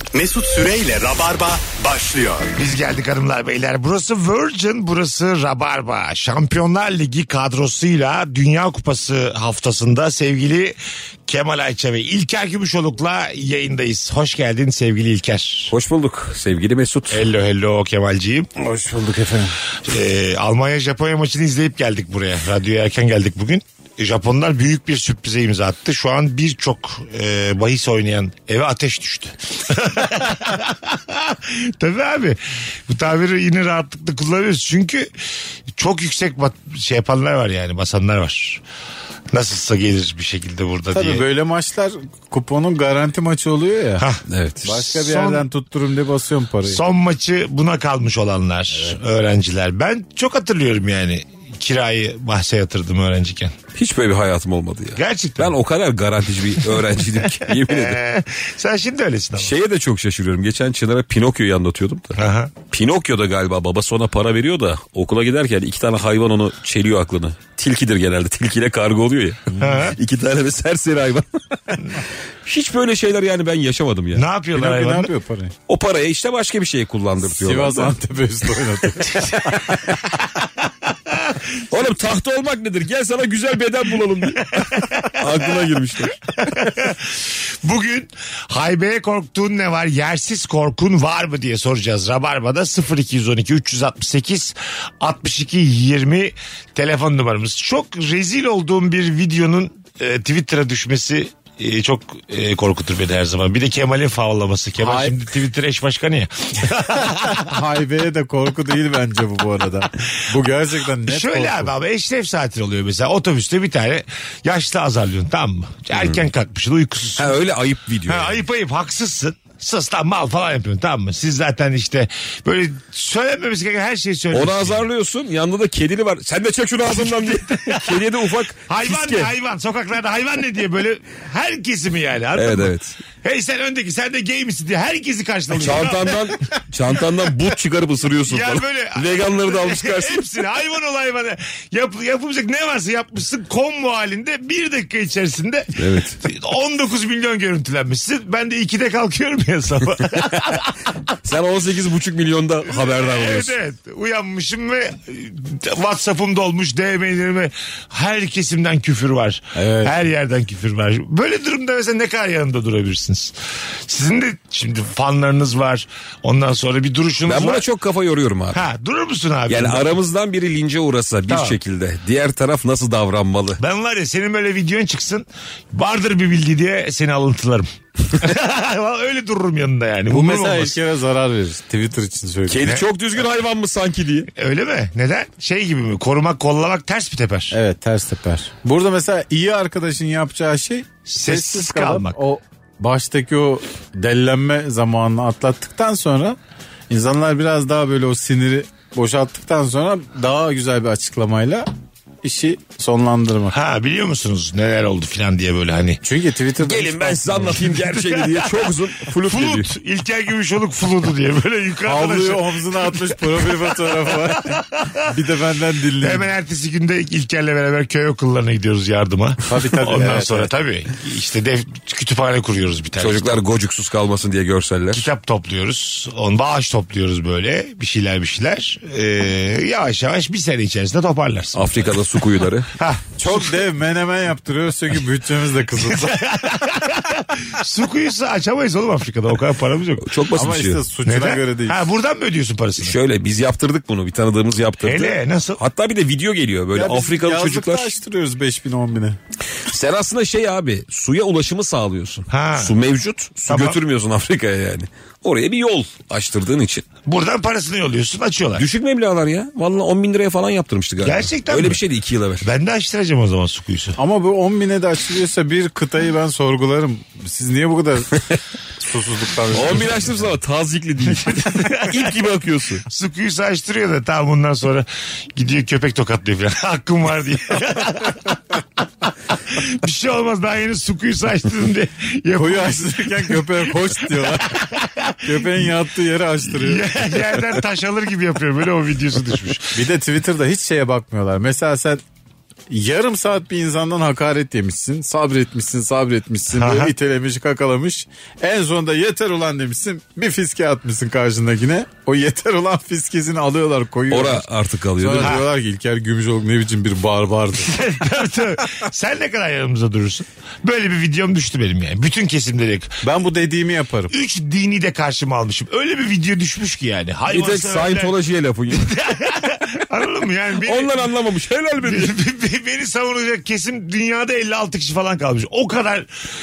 Mesut Süreyle Rabarba başlıyor. Biz geldik hanımlar beyler. Burası Virgin, burası Rabarba. Şampiyonlar Ligi kadrosuyla Dünya Kupası haftasında sevgili Kemal Ayça ve İlker Gümüşoluk'la yayındayız. Hoş geldin sevgili İlker. Hoş bulduk sevgili Mesut. Hello hello Kemalciğim. Hoş bulduk efendim. Ee, Almanya Japonya maçını izleyip geldik buraya. Radyoya erken geldik bugün. E, Japonlar büyük bir sürprize imza attı. Şu an birçok e, bahis oynayan eve ateş düştü. Tabii abi. Bu tabiri yine rahatlıkla kullanıyoruz. Çünkü çok yüksek bat- şey yapanlar var yani basanlar var. Nasılsa gelir bir şekilde burada Tabii diye. böyle maçlar kuponun garanti maçı oluyor ya. Hah. Evet. Başka bir Son- yerden tutturum diye basıyorum parayı. Son maçı buna kalmış olanlar, öğrenciler. Ben çok hatırlıyorum yani kirayı bahse yatırdım öğrenciyken. Hiç böyle bir hayatım olmadı ya. Gerçekten. Ben o kadar garantici bir öğrenciydim ki yemin ederim. Sen şimdi öylesin ama. Şeye de çok şaşırıyorum. Geçen Çınar'a Pinokyo'yu anlatıyordum da. Aha. Pinokyo'da galiba babası ona para veriyor da okula giderken iki tane hayvan onu çeliyor aklını. Tilkidir genelde. Tilkiyle karga oluyor ya. iki tane de serseri hayvan. Hiç böyle şeyler yani ben yaşamadım ya. Ne yapıyorlar Pinokyo ne hayvanlar? yapıyor parayı? O parayı işte başka bir şey şeye kullandırtıyorlar. Sivas Antep üstü oynatıyor. Oğlum tahta olmak nedir? Gel sana güzel beden bulalım diye. Aklına girmişler. Bugün haybeye korktuğun ne var? Yersiz korkun var mı diye soracağız. Rabarba'da 0212 368 62 20 telefon numaramız. Çok rezil olduğum bir videonun e, Twitter'a düşmesi e, çok e, korkutur beni her zaman. Bir de Kemal'in favlaması. Kemal Hay- şimdi Twitter eş başkanı ya. Haybe'ye de korku değil bence bu bu arada. Bu gerçekten net Şöyle korku. abi ama eşref saatleri oluyor mesela. Otobüste bir tane yaşlı azarlıyorsun tamam mı? Erken kalkmışsın uykusuzsun. Ha öyle ayıp video. Ha, yani. ayıp ayıp haksızsın. Sus lan mal falan yapıyorsun tamam mı? Siz zaten işte böyle söylememiz gereken her şeyi söylüyorsun. Onu azarlıyorsun. Yanında da kedili var. Sen de çek şunu ağzından diye. Kediye de ufak Hayvan ne fiske. hayvan sokaklarda hayvan ne diye böyle herkesi mi yani anladın Evet mı? evet. Hey sen öndeki sen de gay misin diye herkesi karşılamış. Çantandan çantandan but çıkarıp ısırıyorsun Ya falan. böyle- Veganları da almış karşısına. Hepsini hayvan ol hayvana. Yap, yapılacak ne varsa yapmışsın kombo halinde bir dakika içerisinde Evet. 19 milyon görüntülenmişsin. Ben de 2'de kalkıyorum ya sabah. Sen 18,5 milyonda haberdar Evet oluyorsun. evet uyanmışım ve e, Whatsapp'ım dolmuş DM'lerime her kesimden küfür var. Evet. Her yerden küfür var. Böyle durumda mesela ne kadar yanında durabilirsiniz? Sizin de şimdi fanlarınız var. Ondan sonra bir duruşunuz Ben var. buna çok kafa yoruyorum abi. Ha durur musun abi? Yani aramızdan biri lince uğrasa bir Tamam. şekilde diğer taraf nasıl davranmalı? ben var ya senin böyle videon çıksın vardır bir bilgi diye seni alıntılarım. Vallahi Öyle dururum yanında yani. Bu Umurum mesela olmaz. ilk kere zarar verir. Twitter için söylüyorum. Kedi çok düzgün hayvan mı sanki diye. Öyle mi? Neden? Şey gibi mi? Korumak kollamak ters bir teper. Evet ters teper. Burada mesela iyi arkadaşın yapacağı şey sessiz, kalıp kalmak. O baştaki o dellenme zamanını atlattıktan sonra insanlar biraz daha böyle o siniri boşalttıktan sonra daha güzel bir açıklamayla işi sonlandırmak. Ha biliyor musunuz neler oldu filan diye böyle hani Çünkü Twitter'da hiç Gelin ben size bakmıyorum. anlatayım gerçeğini diye çok uzun flut geliyor. Flut. İlker Gümüşoluk flutu diye böyle yukarıdan Havluyu aşağı. omzuna atmış profil fotoğrafı var. bir de benden dinleyin. Hemen ertesi günde İlker'le beraber köy okullarına gidiyoruz yardıma. Tabii, tabii. Ondan Evet, sonra evet. tabii işte dev, kütüphane kuruyoruz bir tane. Çocuklar gocuksuz kalmasın diye görseller. Kitap topluyoruz. On bağış topluyoruz böyle. Bir şeyler bir şeyler. Ee, yavaş yavaş bir sene içerisinde toparlarsın. Afrika'da su kuyuları. Hah, Çok dev menemen yaptırıyoruz çünkü bütçemiz de kısıtlı. su kuyusu açamayız oğlum Afrika'da. O kadar paramız yok. Çok basit Ama bir şey. işte suçuna göre değil. Ha, buradan mı ödüyorsun parasını? Şöyle biz yaptırdık bunu bir tanıdığımız yaptırdı. Hele, nasıl? Hatta bir de video geliyor böyle Ya biz Afrikalı yazlıkta çocuklar. açtırıyoruz 5000 10000'e. Sen aslında şey abi suya ulaşımı sağlıyorsun. Ha. Su mevcut su Tamam. götürmüyorsun Afrika'ya yani. Oraya bir yol açtırdığın için. Buradan parasını yolluyorsun açıyorlar. Düşük meblağlar ya. Vallahi 10 bin liraya falan yaptırmıştı galiba. Gerçekten Öyle mi? bir şey şeydi 2 yıl evvel. Ben de açtıracağım o zaman su kuyusu. Ama bu 10 bine de açılıyorsa bir kıtayı ben sorgularım. Siz niye bu kadar susuzluktan... 10 bin açtım sana tazikli değil. İlk gibi akıyorsun. Su kuyusu açtırıyor da tamam bundan sonra gidiyor köpek tokatlıyor falan. Hakkım var diye. bir şey olmaz daha yeni su kuyusu açtırdım diye. Koyu Yapıyor. açtırırken köpeğe koş diyorlar. Köpeğin yattığı yeri açtırıyor. Yerden taş alır gibi yapıyor. Böyle o videosu düşmüş. Bir de Twitter'da hiç şeye bakmıyorlar. Mesela sen yarım saat bir insandan hakaret yemişsin. Sabretmişsin, sabretmişsin. Aha. Böyle itelemiş, kakalamış. En sonunda yeter ulan demişsin. Bir fiske atmışsın karşındakine. O yeter ulan fiskesini alıyorlar, koyuyorlar. Ora artık kalıyor Sonra değil mi? diyorlar ki İlker Gümüşoğlu ne biçim bir barbardı. Tabii, tabii. Sen ne kadar yanımıza durursun? Böyle bir videom düştü benim yani. Bütün kesimleri. ben bu dediğimi yaparım. Üç dini de karşıma almışım. Öyle bir video düşmüş ki yani. Bir Hayvan tek Scientology'ye lafın yok. Anladın mı? Yani beni, Onlar anlamamış. Helal be diye. beni, beni savunacak kesim dünyada 56 kişi falan kalmış. O kadar